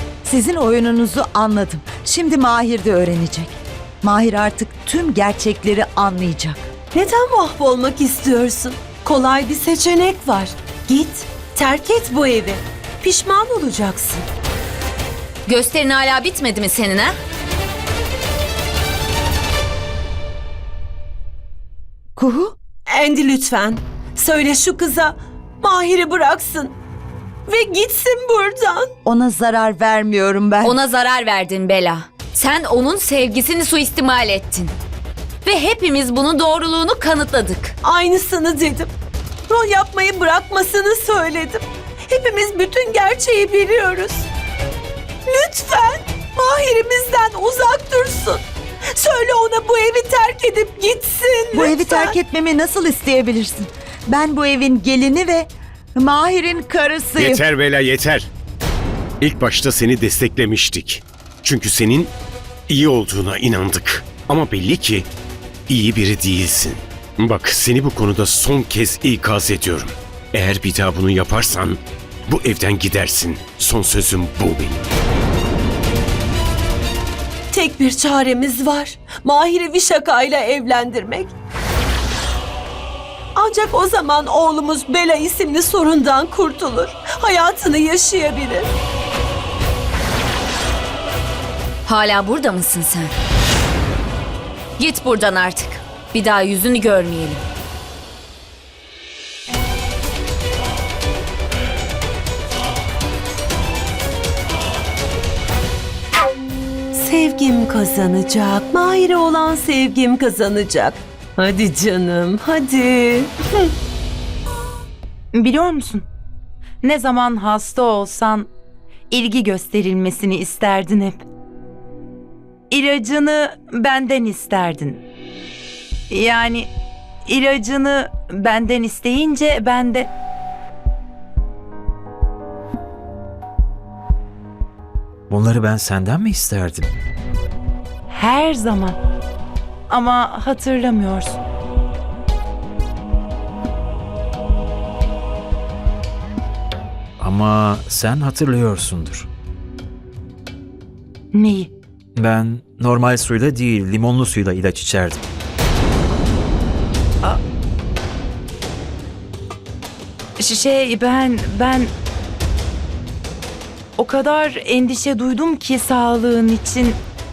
Sizin oyununuzu anladım. Şimdi Mahir de öğrenecek. Mahir artık tüm gerçekleri anlayacak. Neden mahvolmak istiyorsun? Kolay bir seçenek var. Git, terk et bu evi. Pişman olacaksın. Gösterin hala bitmedi mi senin ha? Kuhu, Endi lütfen. Söyle şu kıza Mahir'i bıraksın. Ve gitsin buradan. ona zarar vermiyorum ben. Ona zarar verdin Bela. Sen onun sevgisini suistimal ettin. Ve hepimiz bunun doğruluğunu kanıtladık. Aynısını dedim. Rol yapmayı bırakmasını söyledim. Hepimiz bütün gerçeği biliyoruz. Lütfen Mahir'imizden uzak dursun. Söyle ona bu evi terk edip gitsin. Bu evi lütfen. terk etmemi nasıl isteyebilirsin? Ben bu evin gelini ve Mahir'in karısıyım. Yeter Bela yeter. İlk başta seni desteklemiştik. Çünkü senin iyi olduğuna inandık. Ama belli ki iyi biri değilsin. Bak seni bu konuda son kez ikaz ediyorum. Eğer bir daha bunu yaparsan bu evden gidersin. Son sözüm bu benim. Tek bir çaremiz var. Mahir'i Vişaka ile evlendirmek. Ancak o zaman oğlumuz Bela isimli sorundan kurtulur. Hayatını yaşayabilir. Hala burada mısın sen? Git buradan artık. Bir daha yüzünü görmeyelim. Sevgim kazanacak. Mahir'e olan sevgim kazanacak. Hadi canım, hadi. Biliyor musun? Ne zaman hasta olsan ilgi gösterilmesini isterdin hep. İlacını benden isterdin. Yani ilacını benden isteyince ben de Bunları ben senden mi isterdim? her zaman. Ama hatırlamıyorsun. Ama sen hatırlıyorsundur. Neyi? Ben normal suyla değil, limonlu suyla ilaç içerdim. Şey ben ben o kadar endişe duydum ki sağlığın için